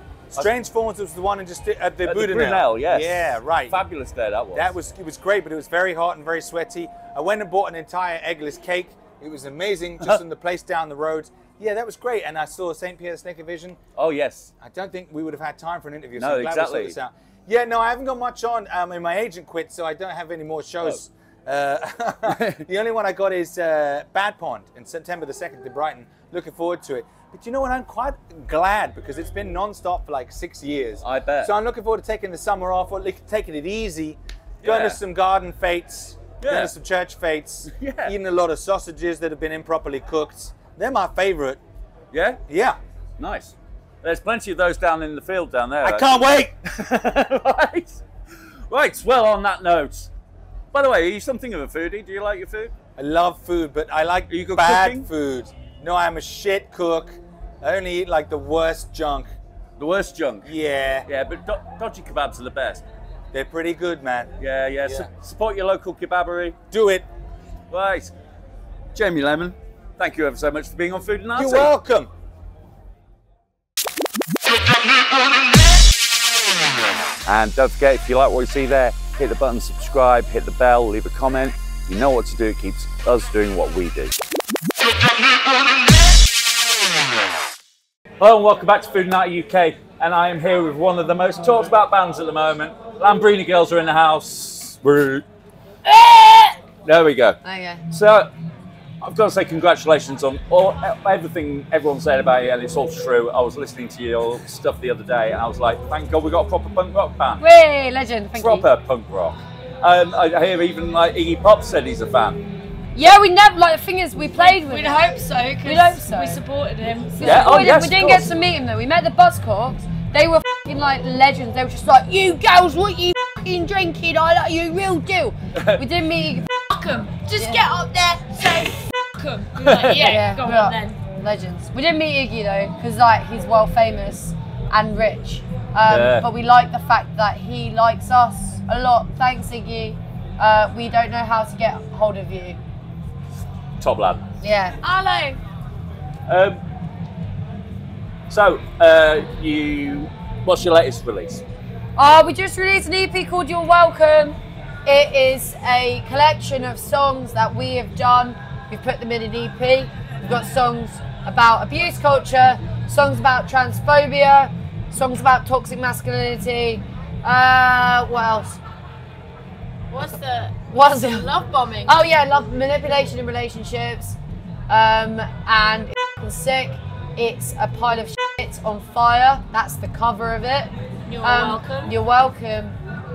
Strange Forms was the one in just at the At the Brudenell. Yes. Yeah, right. Fabulous day that was. That was it was great, but it was very hot and very sweaty. I went and bought an entire eggless cake. It was amazing, just in the place down the road. Yeah, that was great. And I saw St. Pierre Snake Invasion. Oh, yes. I don't think we would have had time for an interview. No, so glad exactly. We this out. Yeah, no, I haven't got much on. Um, and my agent quit, so I don't have any more shows. Oh. Uh, the only one I got is uh, Bad Pond in September the 2nd to Brighton. Looking forward to it. But you know what? I'm quite glad because it's been non-stop for like six years. I bet. So I'm looking forward to taking the summer off, or like taking it easy, going Yeah. to some garden fates, going to some church fates, Yeah. eating a lot of sausages that have been improperly cooked. They're my favorite. Yeah? Yeah. Nice. There's plenty of those down in the field down there. I can't wait. right. Right, well, on that note. By the way, are you something of a foodie? Do you like your food? I love food, but I like Are you good bad cooking? food. No, I'm a shit cook. I only eat like the worst junk. The worst junk. Yeah, Yeah, but do- dodgy kebabs are the best. they're pretty good, man. Yeah, yeah. Su- support your local kebabery. Do it. Right. Jamie Lenman, thank you ever so much for being on Food and You're welcome. And don't forget, if you like what you see there, hit the button, subscribe, hit the bell, leave a comment. You know what to do. It keeps us doing what we do. Hello and welcome back to Foodinati UK. And I am here with one of the most talked about bands at the moment. Lambrini Girls are in the house. There we go. Okay. So, I've got to say congratulations on all, everything everyone said about you, and it's all true. I was listening to your stuff the other day, and I was like, thank God we got a proper punk rock band. Way legend. Thank proper punk rock. Um, I I hear even like Iggy Pop said he's a fan. You. Yeah, we never like the thing is we played with. We'd him. hope so, 'cause We'd hope so. we supported him. We Yeah, oh, supported him. yes, we didn't get to meet him though. We met the Buzzcocks. They were fing like legends. They were just like, you girls, what you fing drinking? I like you, real deal. we didn't meet. Fuck 'em. Just Yeah. get up there, say fuck 'em. We're like, yeah, go on are then. Legends. We didn't meet Iggy though, because like he's world famous and rich. Um, Yeah. But we like the fact that he likes us a lot. Thanks, Iggy. Uh, we don't know how to get hold of you. Top lad. Yeah. Hello. Um, so, uh, you, what's your latest release? Uh, we just released an EP called You're Welcome. It is a collection of songs that we have done. We've put them in an EP. We've got songs about abuse culture, songs about transphobia, songs about toxic masculinity. Uh, what else? What's the What's it? love bombing? Oh yeah, love manipulation in relationships. Um, and it's sick. It's a pile of shit on fire. That's the cover of it. You're Um, welcome. You're welcome.